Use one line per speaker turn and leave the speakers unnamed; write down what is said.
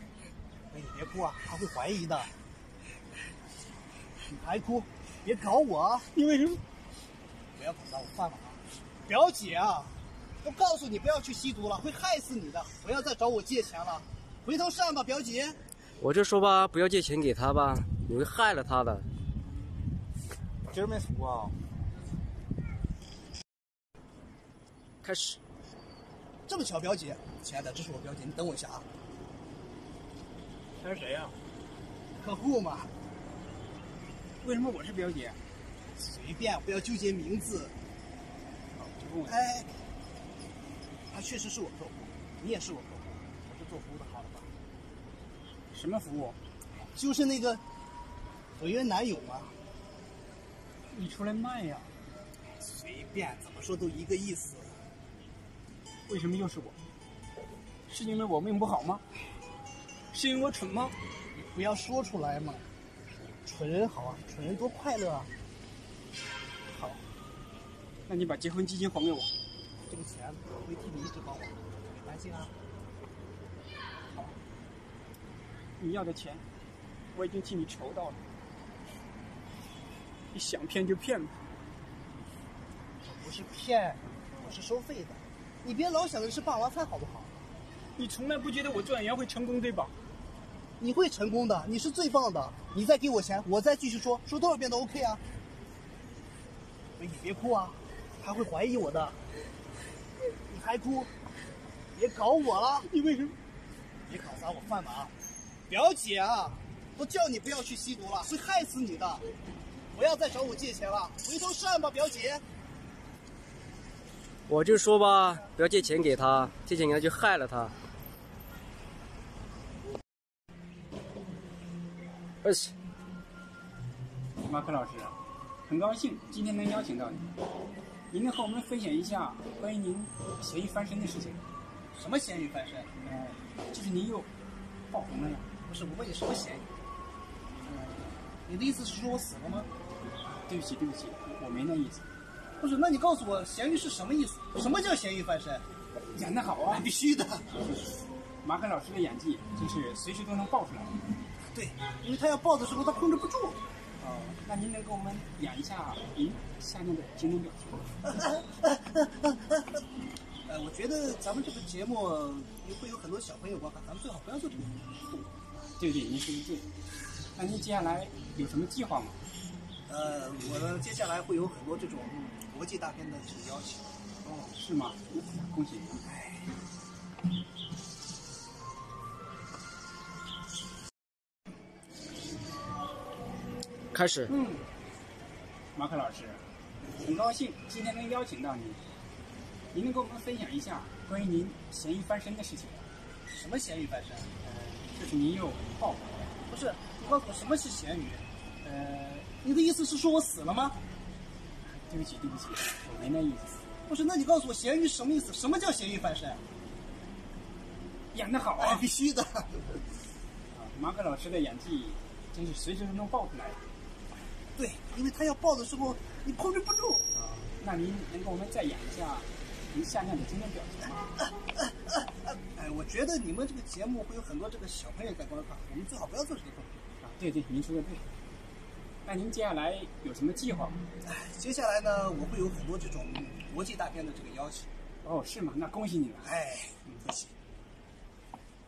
哎，你别哭啊，他会怀疑的。你还哭？别搞我啊！
你为什么？
不要搞脏我饭碗啊！表姐啊，都告诉你不要去吸毒了，会害死你的。不要再找我借钱了，回头善吧，表姐。
我就说吧，不要借钱给他吧，你会害了他的。
今儿没输啊！
开始。
这么巧，表姐，亲爱的，这是我表姐，你等我一下啊。
他是谁呀？
客户嘛。
为什么我是表姐？
随便，不要纠结名字。
好，就问我。
哎，他确实是我客户，你也是我客户，我是做服务的，好了吧？
什么服务？
就是那个我约男友嘛。
你出来卖呀？
随便，怎么说都一个意思。
为什么又是我？是因为我命不好吗？是因为我蠢吗？
你不要说出来嘛！蠢人好啊，蠢人多快乐啊！
好，那你把结婚基金还给我。
这个钱我会替你一直保管，别担心啊。
好，你要的钱我已经替你筹到了，你想骗就骗吧。
我不是骗，我是收费的。你别老想着吃霸王餐好不好？
你从来不觉得我做演员会成功，对吧？
你会成功的，你是最棒的。你再给我钱，我再继续说，说多少遍都 OK 啊。喂，你别哭啊，他会怀疑我的。你还哭？别搞我了！
你为什么？
别搞砸我饭碗啊！表姐啊，我叫你不要去吸毒了，会害死你的。不要再找我借钱了，回头是岸吧，表姐。
我就说吧，不要借钱给他，借钱给他就害了他。二十，
马克老师，很高兴今天能邀请到你。您能和我们分享一下关于您咸鱼翻身的事情？
什么咸鱼翻身？
呃，就是您又爆红了呀？
不是，我问你什么咸鱼？呃，你的意思是说我死了吗？
对不起，对不起，我没那意思。
不是，那你告诉我咸鱼是什么意思？什么叫咸鱼翻身？
演得好啊！
必须的。
马可老师的演技真是随时都能爆出来。
对，因为他要爆的时候他控制不住。
哦，那您能给我们演一下您下面的经典表情？
呃，我觉得咱们这个节目会有很多小朋友观看，咱们最好不要做这个动作。
对对，您说的对。那您接下来有什么计划吗？
呃，我呢接下来会有很多这种国际大片的这个邀请。
哦，是吗？恭喜您。
开始。
嗯，马克老师，很高兴今天能邀请到您。您能跟我们分享一下关于您咸鱼翻身的事情吗？
什么咸鱼翻身？
呃，就是您又爆红了。
不是，你告诉我什么是咸鱼？呃，你的意思是说我死了吗？
对不起，对不起，我没那意思。
不是，那你告诉我咸鱼什么意思？什么叫咸鱼翻身？
演得好
哎，
啊！
必须的。
啊马可老师的演技真是随时都能爆出来。
对，因为他要爆的时候你控制不住。
啊，那您能给我们再演一下您下面的经典表情吗？
哎，我觉得你们这个节目会有很多这个小朋友在观看，我们最好不要做这个动作。
啊，对对，您说的对。那您接下来有什么计划吗？
哎，接下来呢，我会有很多这种国际大片的这个邀请。
哦，是吗？那恭喜你了。
哎，嗯，不行。